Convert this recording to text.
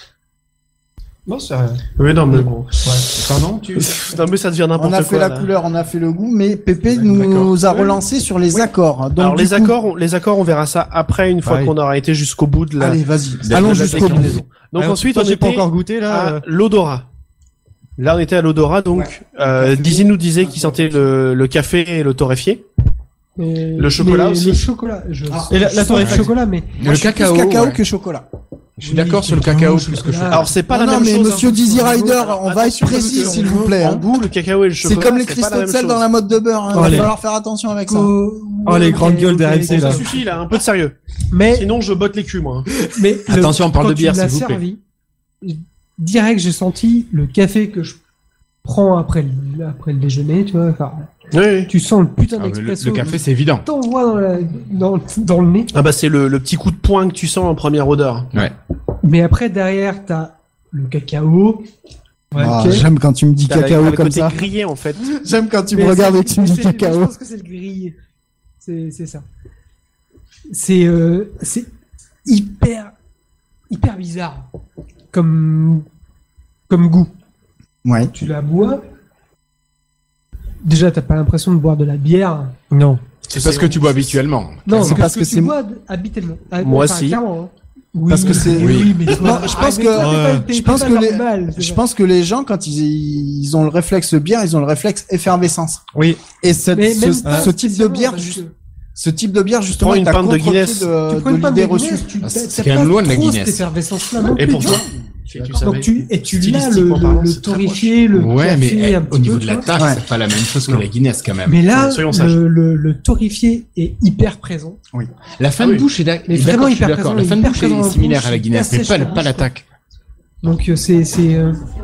Non, ça- Oui, non, mais bon. Pardon, tu. Non, mais ça devient n'importe On quoi. a fait la là. couleur, on a fait le goût, mais Pépé D'accord. nous a relancé sur les accords. Donc, Alors du les coup- accords, on, les accords, on verra ça après une fois Pareil. qu'on aura été jusqu'au bout de la. Allez, vas-y. de Allons la jusqu'au bout. déclinaison. Donc Ah, ensuite, toi, on j'ai était pas encore goûté là. à euh, l'odorat. Ah, Là, on était à l'odorat, donc euh, Dizzy nous disait qu'il sentait le, le café et le torréfié. Mais- Le chocolat mais aussi. Le chocolat. Je... Ah, Et la- je la sens le torréfaction. chocolat, mais Moi, je le suis plus cacao. cacao ouais. que chocolat. Je suis d'accord sur le cacao plus que je. Alors c'est pas Ah. non, la non, même mais chose. hein. Monsieur Dizzy Rider, on va être Attention, précis, parce que s'il vous plaît. En hein. goût, le cacao et le C'est chocolat. comme les pas la cristaux de même sel chose. dans la mode de beurre. hein. Il va Allez. falloir faire attention avec ça. Oh, les grandes gueules des RMC, Ça là. suffit là, un peu de sérieux. Mais, Sinon, je botte les culs, moi. hein. mais le- Attention, on parle quand de tu bière, me s'il l'as vous plaît. servi, direct, j'ai senti le café que je prends après le, après le déjeuner, tu vois. enfin, Oui. tu sens le putain Ah, mais le, d'expresso. le café, c'est évident. t'envoie dans, la- dans, dans le nez. Ah bah c'est le, le petit coup de poing que tu sens en première odeur. Mais après, derrière, t'as le cacao. Ouais, Ah, ok. J'aime quand tu me dis T'as la- cacao t'as le comme côté ça. grillé en fait. J'aime quand tu Mais me regardes c'est- et que tu me mais dis c'est- Je cacao. pense que c'est le grillé. C'est c'est ça. C'est euh, c'est hyper hyper bizarre comme comme goût. Ouais. Tu la bois. Déjà, t'as pas l'impression de boire de la bière. Non. C'est pas ce que tu bois habituellement. Non, C'est parce ce que tu c'est- bois habituellement. Ah, Moi, enfin, si. clairement, hein. Oui, Parce que c'est- Oui, mais Non, je pense que- je pense que les- Je pense que les gens, quand ils, ils ont le réflexe bière, ils ont le réflexe effervescence. Oui. Et cette- Mais ce, même pas ce type de spécialement, bière, parce juste, que ce type de bière, justement, Prends une est à pinte de contre-pied Guinness. de, Tu prends de une pinte de l'idée reçue. Guinness, tu Ah, c'est t'as quand même pas loin de la trop Guinness. cette effervescence-là non Et plus, pourtant- tu vois. Tu- tu savais- Donc tu, et tu l'as le, stylistiquement parlant, le, c'est très torréfié, le Ouais, café, mais eh, un au petit niveau peu, de tu la vois. tasse, Ouais. c'est pas la même chose que Non. la Guinness quand même. Mais là, Ouais, soyons sages. le, le, le torréfié est hyper présent. La fin Ah de oui. bouche est d'ac- Mais est vraiment d'accord, je suis hyper d'accord. présent, La fin de hyper bouche est présent en similaire bouche, à la Guinness, hyper mais pas, sèche le- en pas bouche. l'attaque. Donc euh, c'est c'est euh,